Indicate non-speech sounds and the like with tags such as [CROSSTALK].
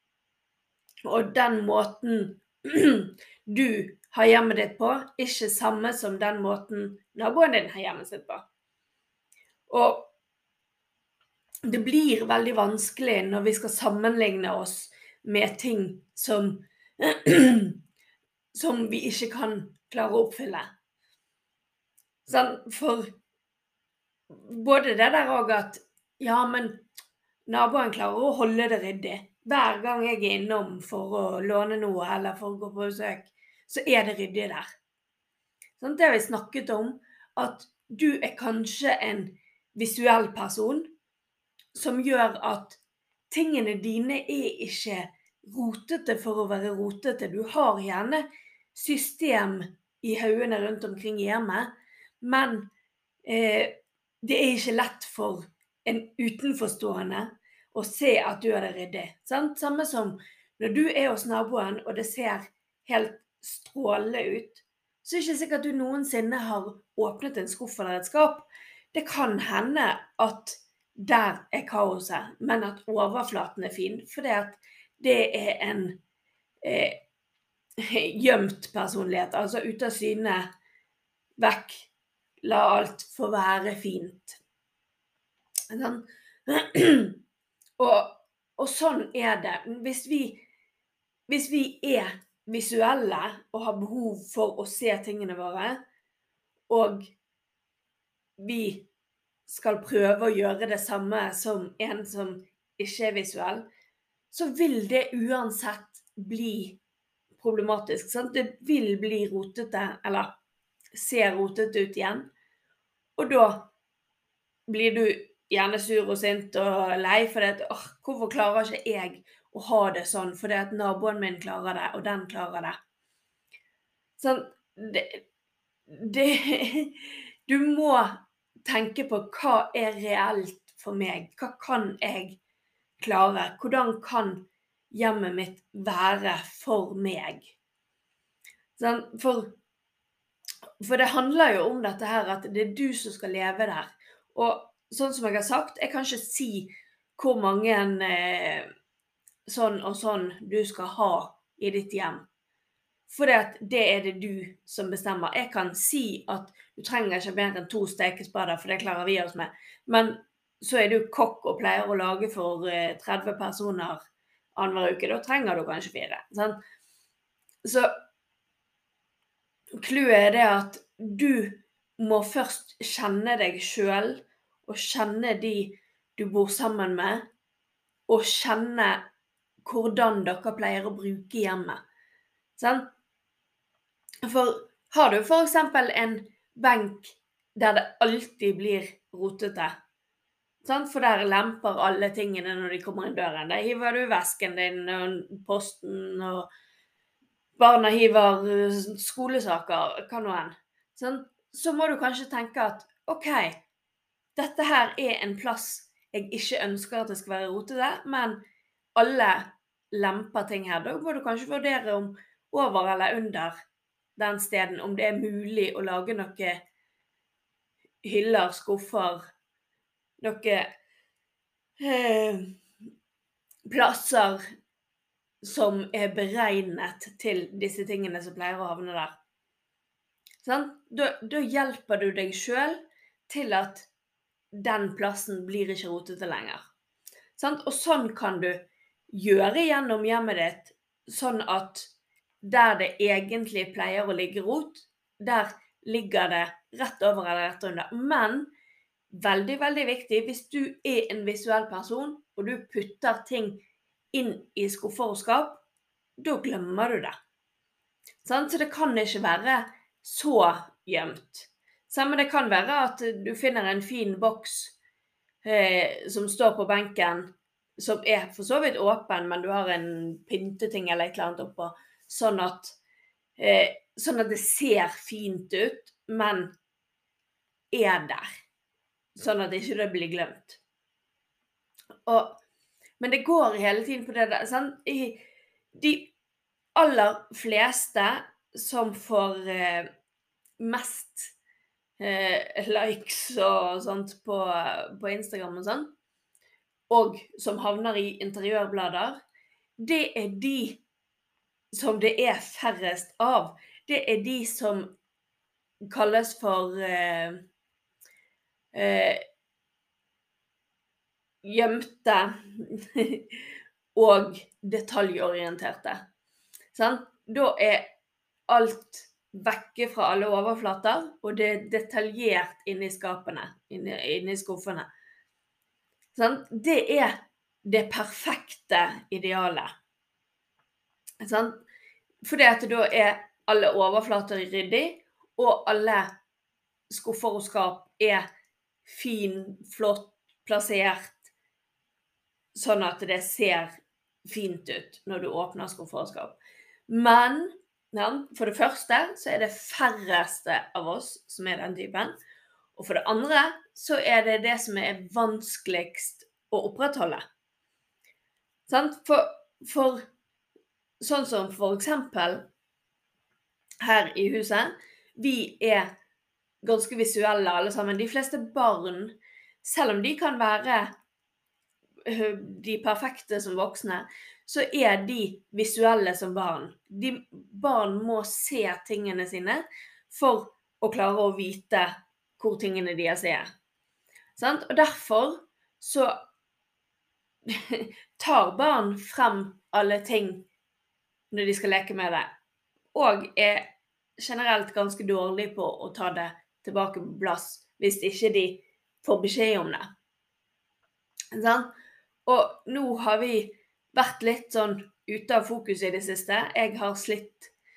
Og den måten [CLEARS THROAT] du har hjemmet ditt på, ikke samme som den måten naboen din har hjemmet sitt på. Og det blir veldig vanskelig når vi skal sammenligne oss med ting som [CLEARS THROAT] som vi ikke kan klare å oppfylle. Sånn, for både det der òg at ja, men naboen klarer å holde det ryddig. Hver gang jeg er innom for å låne noe eller for å gå på besøk, så er det ryddig der. Sånn, det har vi snakket om, at du er kanskje en visuell person som gjør at tingene dine er ikke rotete for å være rotete. Du har gjerne system i haugene rundt omkring i hjemmet, men eh, det er ikke lett for en utenforstående å se at du har det ryddig. Sant? Samme som når du er hos naboen og det ser helt strålende ut, så er det ikke sikkert at du noensinne har åpnet en skuff eller et skap. Det kan hende at der er kaoset, men at overflaten er fin. For det er en eh, [LAUGHS] gjemt personlighet. Altså ute av syne, vekk. La alt få være fint. Sånn. [CLEARS THROAT] Og, og, sånn er det. Hvis vi, hvis vi er visuelle og har behov for å se tingene våre, og vi skal prøve å gjøre det samme som en som ikke er visuell, så vil det uansett bli problematisk. Sant? Det vil bli rotete, eller se rotete ut igjen. Og da blir du gjerne sur og sint og lei for det. Åh, hvorfor klarer ikke jeg å ha det sånn? Fordi at naboen min klarer det, og den klarer det. Sånn det, det Du må tenke på hva er reelt for meg? Hva kan jeg klare? Hvordan kan hjemmet mitt være for meg? Sånn, for For det handler jo om dette her at det er du som skal leve der. Og sånn som jeg har sagt, jeg kan ikke si hvor mange eh, sånn og sånn du skal ha i ditt hjem. For det er det du som bestemmer. Jeg kan si at du trenger ikke mer enn to stekespader, for det klarer vi oss med. Men så er du kokk og pleier å lage for 30 eh, personer annenhver uke. Da trenger du kanskje fire. Sant? Så clouet er det at du må først kjenne deg sjøl, og kjenne de du bor sammen med, og kjenne hvordan dere pleier å bruke hjemmet. Sant? For har du f.eks. en benk der det alltid blir rotete? For der lemper alle tingene når de kommer inn døren. Der hiver du vesken din og posten, og barna hiver eh, skolesaker, hva nå enn. Så må du kanskje tenke at OK, dette her er en plass jeg ikke ønsker at det skal være rotete, men alle lemper ting her. Da må du kanskje vurdere om over eller under den steden, om det er mulig å lage noen hyller, skuffer, noen eh, plasser som er beregnet til disse tingene som pleier å havne der. Sånn? Da, da, hjelper du deg sjøl til at den plassen blir ikke rotete lenger. Sånn? Og sånn kan du gjøre gjennom hjemmet ditt, sånn at der det egentlig pleier å ligge rot, der ligger det rett over eller rett under. Men veldig, veldig viktig hvis du er en visuell person, og du putter ting inn i skuffer og skap, da glemmer du det. Så det kan ikke være så gjemt. Samme det kan være at du finner en fin boks eh, som står på benken, som er for så vidt åpen, men du har en pynteting eller et eller annet oppå, sånn at, eh, sånn at det ser fint ut, men er der. Sånn at det ikke blir glemt. Og, men det går hele tiden på det der. Sant? I de aller fleste som får eh, mest eh, likes og sånt på, på, Instagram og sånn, og som havner i interiørblader, det er de som det er færrest av. Det er de som kalles for eh, gjemte [LAUGHS] og detaljorienterte. Sånn? Da er alt vekke fra alle overflater, og det er detaljert inni skapene, inni, inni skuffene. Sånn? Det er det perfekte idealet. Sånn? Fordi at da er alle overflater ryddig, og alle skuffer og skap er fin, flott plassert, sånn at det ser fint ut når du åpner skuffer Men ja, for det første så er det færreste av oss som er den typen. Og for det andre så er det det som er vanskeligst å opprettholde. For, for sånn som for eksempel her i huset. Vi er ganske visuelle alle sammen. De fleste barn, selv om de kan være øh, de perfekte som voksne, så er de visuelle som barn. De, barn må se tingene sine for å klare å vite hvor tingene deres er. Sant? Og derfor så [LAUGHS] tar barn frem alle ting når de skal leke med det, og er generelt ganske dårlig på å ta det tilbake på plass hvis ikke de får beskjed om det. Sånn? Og nå har vi vært litt sånn ute av fokus i det siste. Jeg har slitt